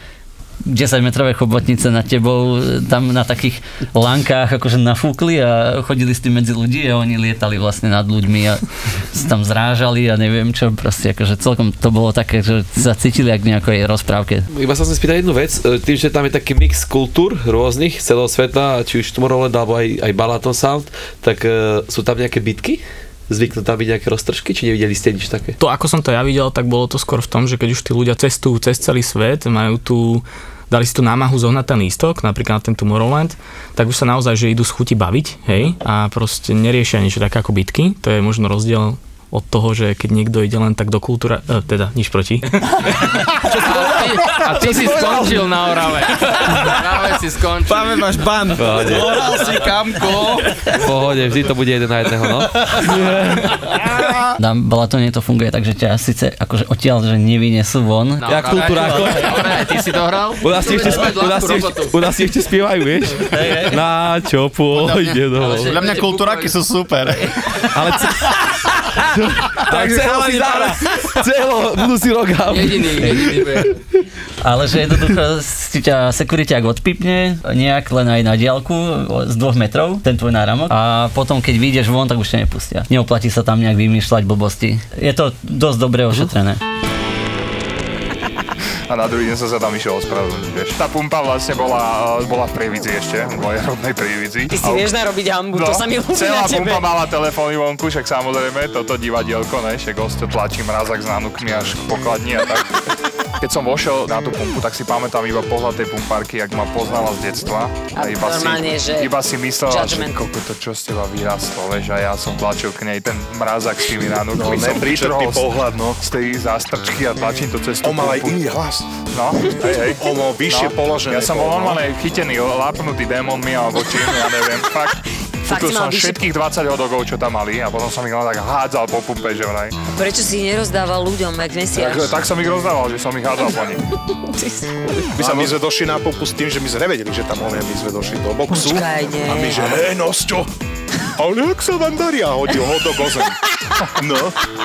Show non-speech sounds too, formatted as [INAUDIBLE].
10-metrové chobotnice nad tebou, tam na takých lankách akože nafúkli a chodili s tým medzi ľudí a oni lietali vlastne nad ľuďmi a sa tam zrážali a neviem čo, proste akože celkom to bolo také, že sa cítili jak v nejakej rozprávke. Iba sa chcem spýtať jednu vec, e, tým, že tam je taký mix kultúr rôznych celého sveta, či už Tomorrowland alebo aj, aj Balaton Sound, tak uh, sú tam nejaké bitky? Zvyknú tam byť nejaké roztržky, či nevideli ste nič také? To, ako som to ja videl, tak bolo to skôr v tom, že keď už tí ľudia cestujú cez celý svet, majú tu dali si tu námahu zohnať ten lístok, napríklad na ten Tomorrowland, tak už sa naozaj, že idú z chuti baviť, hej, a proste neriešia niečo také ako bitky, to je možno rozdiel od toho, že keď niekto ide len tak do kultúra, e, teda nič proti. A ty si skončil na Orave. Práve si skončil. Páme, máš ban. Pohode. si kamko! Pohode, vždy to bude jeden na jedného, no. Na Balatone to funguje tak, že ťa síce akože odtiaľ, že nevynesú von, Na Jak Orave. kultúráko. Ty si dohral? U nás ešte, u nás ešte, u nás ti ešte spievajú, vieš? Na čo pôjde do... Podľa mňa kultúraky sú super. Ale, [LAUGHS] [LAUGHS] ce- Takže chalani zára, celo, budúci rok. Jediný, jediný Ale že jednoducho si ťa sekuriťák odpipne nejak len aj na diálku z dvoch metrov, ten tvoj náramok. A potom, keď vyjdeš von, tak už ťa nepustia. Neoplatí sa tam nejak vymýšľať blbosti. Je to dosť dobre ošetrené. A na druhý deň som sa tam išiel ospravedlniť, vieš. Tá pumpa vlastne bola, eh, bola v Prievidzi ešte, v mojej rodnej Prievidzi. Ty si vieš narobiť hambu, to sa mi ľúbi celá na tebe. pumpa mala telefóny vonku, však samozrejme, toto divadielko, ne, však gosto tlačí mrazak s nánukmi až k pokladni a tak. [LAUGHS] Keď som vošiel na tú pumpu, tak si pamätám iba pohľad tej pumpárky, jak ma poznala z detstva. A iba normálne, si, že iba si myslela, že judgment. koľko to čo z teba vyrastlo, vieš, a ja som tlačil k nej ten mrazak s tými No, som nepríčetný vytrhol z- pohľad, no. z tej zástrčky a tlačím to cez tú On mal aj iný hlas. No, hej, hej. On mal vyššie položené. Ja som bol bol, no. normálne chytený, lápnutý démonmi alebo čím, ja neviem, fakt. [LAUGHS] Fakt Kúpil som vyššie- všetkých 20 hodogov, čo tam mali a potom som ich len tak hádzal po pumpe, že vraj. Prečo si ich nerozdával ľuďom, jak mesiac? Tak, tak som ich rozdával, že som ich hádzal po nich. [LAUGHS] My sa my sme došli na pumpu s tým, že my sme nevedeli, že tam on je, my sme došli do boxu. Počkaj, nie. A my že, hej, Nosťo, ale jak sa vám darí? A hodil ho do gozem. [LAUGHS] No,